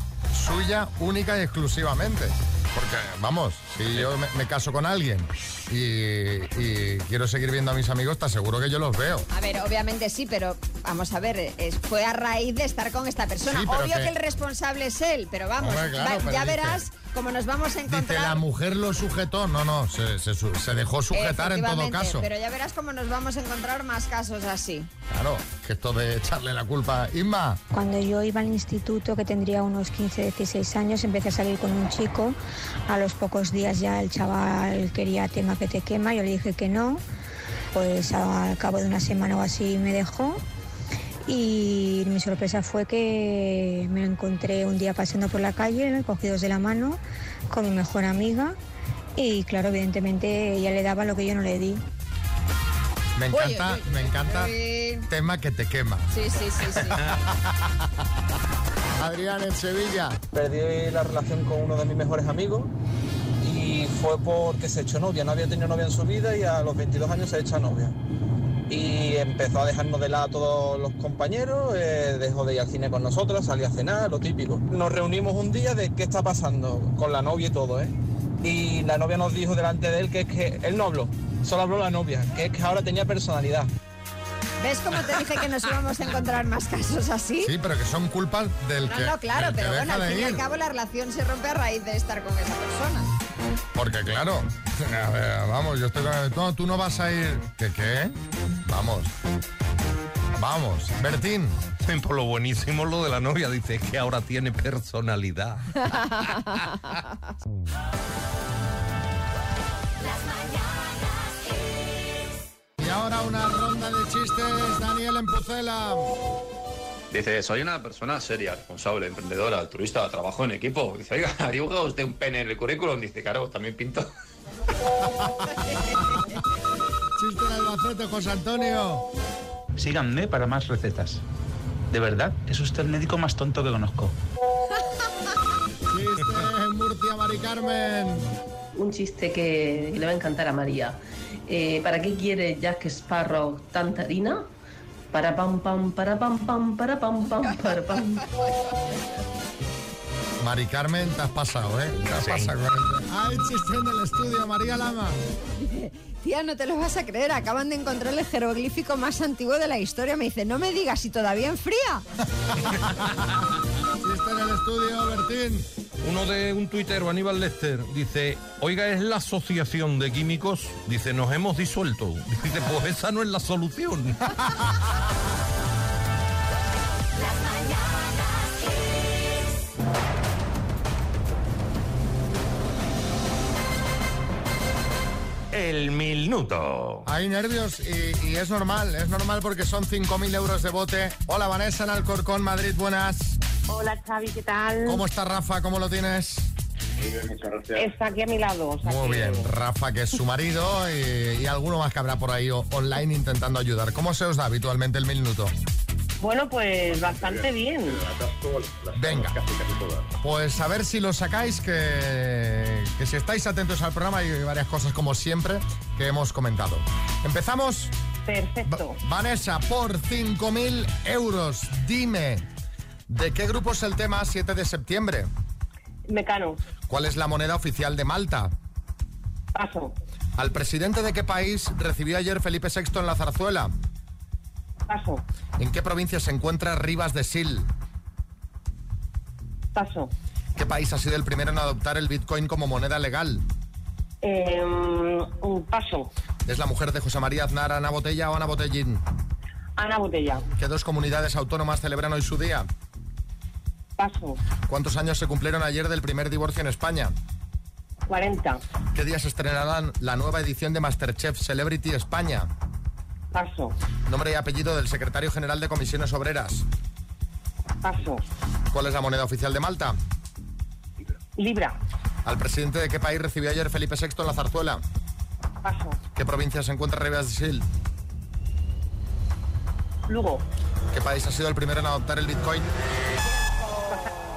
suya única y exclusivamente. Porque, vamos, si yo me, me caso con alguien y, y quiero seguir viendo a mis amigos, te aseguro que yo los veo. A ver, obviamente sí, pero vamos a ver, es- fue a raíz de estar con esta persona. Sí, pero Obvio que- que... el responsable es él, pero vamos, Hombre, claro, va- pero ya dice- verás cómo nos vamos a Dice, la encontrar. mujer lo sujetó. No, no, se, se su- se dejó sujetar en todo Efectivamente, caso. Pero ya verás cómo nos vamos a encontrar más casos así. Claro, que esto de echarle la culpa. Inma, Cuando yo iba al instituto, que tendría unos 15, 16 años, empecé a salir con un chico. A los pocos días ya el chaval quería tema que te quema, yo le dije que no. Pues al cabo de una semana o así me dejó. Y mi sorpresa fue que me lo encontré un día paseando por la calle, cogidos de la mano, con mi mejor amiga. Y claro, evidentemente ella le daba lo que yo no le di. me Oye, encanta, me encanta tema que te quema. Sí, sí, sí, sí. Adrián en Sevilla. Perdí la relación con uno de mis mejores amigos y fue porque se echó novia. No había tenido novia en su vida y a los 22 años se echa novia. Y empezó a dejarnos de lado a todos los compañeros, eh, dejó de ir al cine con nosotros, salía a cenar, lo típico. Nos reunimos un día de qué está pasando con la novia y todo, ¿eh? Y la novia nos dijo delante de él que es que él no habló, solo habló la novia, que es que ahora tenía personalidad. ¿Ves cómo te dije que nos íbamos a encontrar más casos así? Sí, pero que son culpas del No, que. no, claro, del que pero bueno, deja al de fin y al ir. cabo la relación se rompe a raíz de estar con esa persona. Porque claro, a ver, vamos, yo estoy con... No, tú no vas a ir... ¿Qué qué? Vamos. Vamos, Bertín. Por lo buenísimo lo de la novia, dice que ahora tiene personalidad. Y ahora una ronda de chistes, Daniel en Pucela. Dice, soy una persona seria, responsable, emprendedora, altruista, trabajo en equipo. Dice, oiga, ¿ha dibujado usted un pene en el currículum? Dice, claro, también pinto. Chiste de Albacete, José Antonio. Síganme para más recetas. De verdad, es usted el médico más tonto que conozco. Chiste en Murcia, Mari Carmen. Un chiste que le va a encantar a María. Eh, ¿Para qué quiere Jack Sparrow tanta harina? Para pam pam, para pam pam, para pam pam, para pam. Mari Carmen, te has pasado, ¿eh? Te has pasado con el- Hay chiste en el estudio, María Lama. Tía, no te lo vas a creer, acaban de encontrar el jeroglífico más antiguo de la historia. Me dice, no me digas si todavía enfría. Chiste en el estudio, Bertín. Uno de un tuitero, Aníbal Lester, dice, oiga, es la asociación de químicos, dice, nos hemos disuelto. Dice, pues esa no es la solución. El minuto. Hay nervios y, y es normal, es normal porque son 5.000 euros de bote. Hola Vanessa en Alcorcón, Madrid, buenas. Hola Xavi, ¿qué tal? ¿Cómo está Rafa? ¿Cómo lo tienes? Está aquí a mi lado. o sea Muy que- bien, Rafa que es su marido y, y alguno más que habrá por ahí o- online intentando ayudar. ¿Cómo se os da habitualmente el minuto? Bueno, pues bastante bien. Venga, pues a ver si lo sacáis, que, que si estáis atentos al programa hay varias cosas como siempre que hemos comentado. Empezamos. Perfecto. Vanessa, por 5.000 euros, dime, ¿de qué grupo es el tema 7 de septiembre? Mecano, ¿Cuál es la moneda oficial de Malta? paso, ¿Al presidente de qué país recibió ayer Felipe VI en la zarzuela? paso, ¿En qué provincia se encuentra Rivas de Sil? paso. ¿Qué país ha sido el primero en adoptar el Bitcoin como moneda legal? Eh, un Em, paso. ¿Es la mujer de José María Aznar Ana Botella o Ana Botellín? Ana Botella, ¿Qué dos comunidades autónomas celebran hoy su día? paso. ¿Cuántos años se cumplieron ayer del primer divorcio en España? 40, ¿Qué días estrenarán la nueva edición de Masterchef Celebrity España? paso, Nombre y apellido del secretario general de Comisiones Obreras. paso. ¿Cuál es la moneda oficial de Malta? Libra, ¿Al presidente de qué país recibió ayer Felipe VI en la zarzuela? paso. ¿Qué provincia se encuentra Rivas de Sil? Lugo, ¿Qué país ha sido el primero en adoptar el Bitcoin?